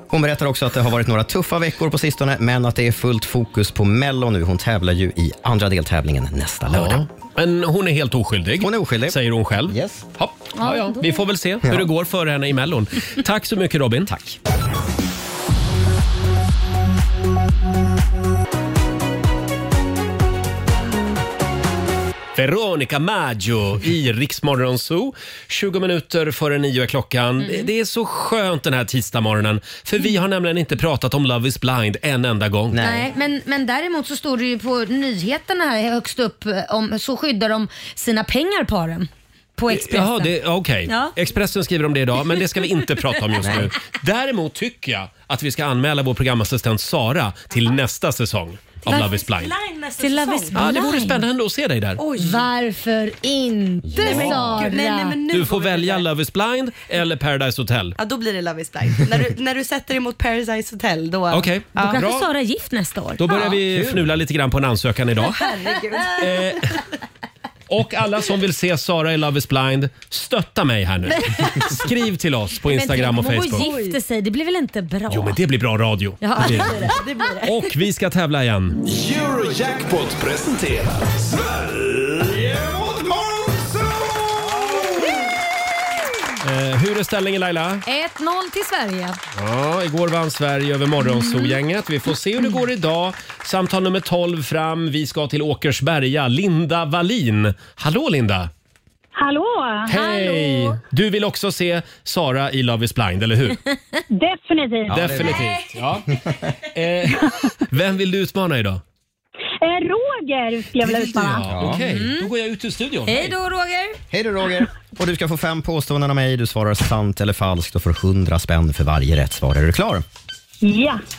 Hon berättar också att det har varit några tuffa veckor på sistone, men att det är fullt fokus på Mello nu. Hon tävlar ju i andra deltävlingen nästa lördag. Men hon är helt oskyldig. Hon är oskyldig. Säger hon själv. Yes. Ja, ja, ja. Vi får väl se hur Ja. det går för henne i Mellon. Tack så mycket Robin. Tack. Veronica Maggio i Riksmorgon Zoo. 20 minuter före nio är klockan. Det- Det är så skönt den här tisdagsmorgonen. För vi har nämligen inte pratat om Love is blind en enda gång. Nej, men, men däremot så står det ju på nyheterna här högst upp eh, om så skyddar de sina pengar paren på Expressen. Eh, Jaha, det- okej. Ja. Expressen skriver om det idag, men det ska vi inte prata om just nu. Nej. Däremot tycker jag att vi ska anmäla vår programassistent Sara till nästa säsong av Love is blind. Till Love is blind. Ja, det vore spännande att se dig där. Varför inte Nej, men Sara? gud, nej, nej, men Du får välja Love is blind eller Paradise Hotel. Ja, då blir det Love is blind. när, du, när du sätter dig mot Paradise Hotel då... Okej, ja. Då kanske bra. Sara är gift nästa år. Då börjar vi fnula lite grann på en ansökan idag. Herregud. Eh, Eh, Och alla som vill se Sara i Love is blind, stötta mig här nu. Skriv till oss på Instagram och men tänk om Facebook. Hon gifte sig, det blir väl inte bra? Jo, men det blir bra radio. Ja, Det blir det. det blir det. Och vi ska tävla igen. Eurojackpot presenterar Sverige mot Morgonzoo! Eh, hur är ställningen Laila? 1-0 till Sverige. Ja, igår vann Sverige över Morgonzoo-gänget. Vi får se hur det går idag. Samtal nummer 12 fram. Vi ska till Åkersberga. Linda Wallin. Hallå Linda! Hallå! Hej! Du vill också se Sara i Love is blind, eller hur? Definitivt. Definitivt. Ja. Eh, vem vill du utmana idag? Eh, Roger skulle jag vilja utmana. Ja, Okej, då går jag ut ur studion. Roger! Hej då Roger! Och du ska få fem påståenden av mig. Du svarar sant eller falskt och får 100 spänn för varje rätt svar. Är du klar? Ja.